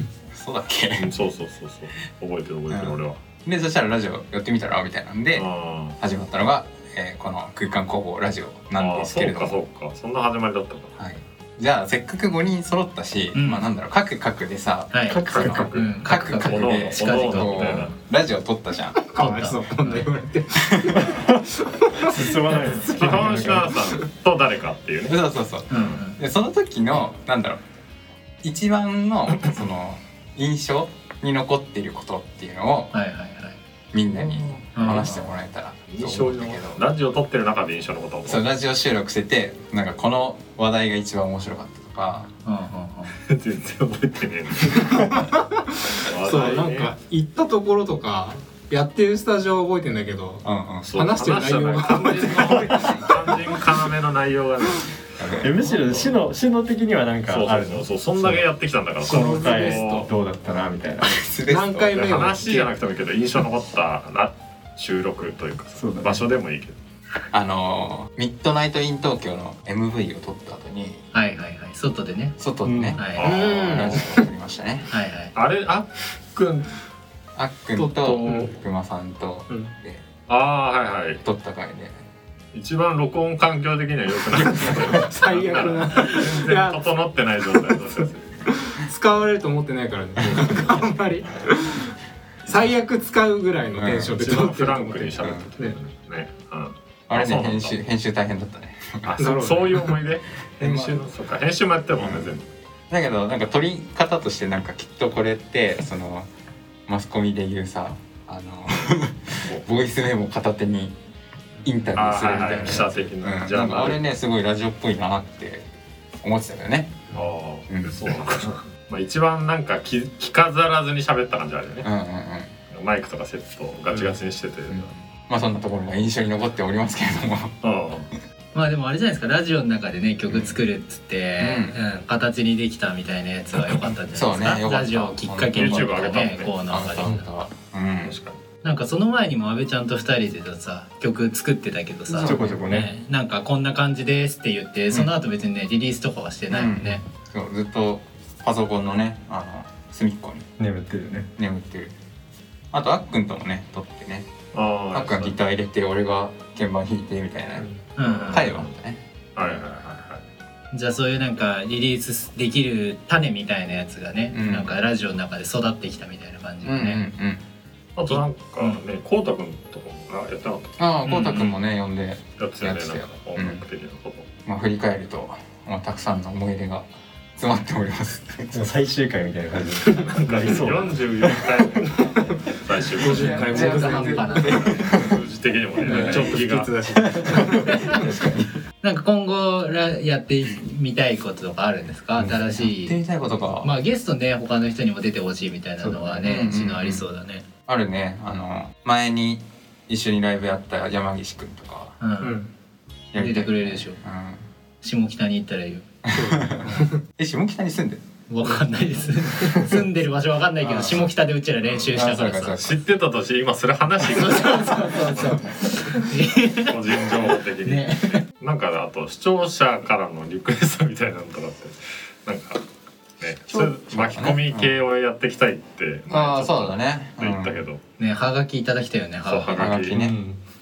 そうだっけうんそうそうそうそう覚えてる覚えてうるん俺はでそしたらラジオやってみたらみたいなんであー始まったのが、えーこの空間工房ラジオなんあでーすけそれうどかも、そうかそんな始まりだったかはい、じゃあせっかく5人揃ったし、うんまあなんだろう各各でさ、はい。各各々々うん各々各々で各々こみたいなうラジオ撮ったじ ゃんかわいそうこんな言われて進まない基本篠田さんと誰かっていうねそうそうそううんうん。でその時のなんだろう一番のその印象に残っていることっていうのをはいはいはい。みんなに話してもらえたらと思うんだけどラジオ撮ってる中で印象のことをそうラジオ収録しててなんかこの話題が一番面白かったとかうんう全然覚えてねえそうなんか行ったところとかやってるスタジオは覚えてんだけどうんうんそう話してる内容が話した内容が肝心の肝心要の内容がねいやむしろ死の死の的にはなんそうかあるそうのそうそんだけやってきたんだからこのベス回トどうだったなみたいな何回目よ話じゃなくてもいいけど印象残ったな収録というかさそうだね場所でもいいけどあのーミッドナイトイン東京の MV を撮った後にん。はいはいはい。外でね。外でね、はい。あはいーラジオを撮りましたねはい。あれあっくんあっくんと撮っ熊さんとうんでああーはいはい撮った回で一番録音環境的には良くない最悪な 全いや然整ってない状態だった使われると思ってないからねあんまり最悪使うぐらいのテンションで一撮番ってフるラとン思っクてにる喋ってたねねねうんあれあそねうなんだ編集編集大変だったねあなるほそどそういう思い出編集のそうか編集もやってたもんね全部だけどなんか撮り方としてなんかきっとこれってそのマスコミで言うさあの ボイスメモ片手にインタビュあーするはみいたいなはいや記つ者的うなんジャなーんかナあルれねすごいラジオっぽいなって思ってたけどねああうんそうかまあ一番なんか聞聞かざらずに喋った感じあるようねんうんうんマイクとかセットをガチガチにしててんまあそんなところが印象に残っておりますけれどもうんまあでもあれじゃないですかラジオの中でね曲作るっつって、うん形にできたみたいなやつは良かったんじゃないですそうかね良かったラジオをきっかけに YouTube 上げたもんねねこうなんかでああうん確かになんかその前にも阿部ちゃんと2人でさ曲作ってたけどさちょこちょこねねなんかこんな感じですって言ってその後別にねリリースとかはしてないもんね、そうずっとパソコンのねあの隅っこに眠ってるね眠ってるあとあっくんともね撮ってねああっくんがギター入れて俺が鍵盤弾いてみたいなうん回はあったねはいはいはいはいじゃあそういうなんかリリースできる種みたいなやつがね、うんなんかラジオの中で育ってきたみたいな感じうんでうんうね、んあとなんかね、こうたくんとかもなやってなかっああこうたくんもね呼んでたやつよね、やってたよなんか音楽的なこと。まあ振り返るとまあたくさんの思い出が詰まっておりますもう最終回みたいな感じなんかありそうだ44回最終50回回も中途半端な 数字的にもね、ちちょょっっとと気秘が訣。だしなんか今後らやってみたいこととかあるんですか新しやいってみたいことが、まあゲストね他の人にも出てほしいみたいなのはそうだねねうんうんうん一のありそうだねあるねあの前に一緒にライブやった山岸くんとかうん、うんやりたい出てくれるでしょうん下北に行ったらいいよえ下北に住んでるわかんな いです住んでる場所わかんないけあどー下北でうちら練習したからあそうかさそ知ってたとして、今それ話してください。個人情報的に。ねなんかねあと、視聴者からのリクエストみたいなのとかって、なんか、ね、そういう巻き込み系をやっていきたいって、うかああちょっそうだねと言ったけど、ねはがきいただきたよねそう、ははがきはががきき。ね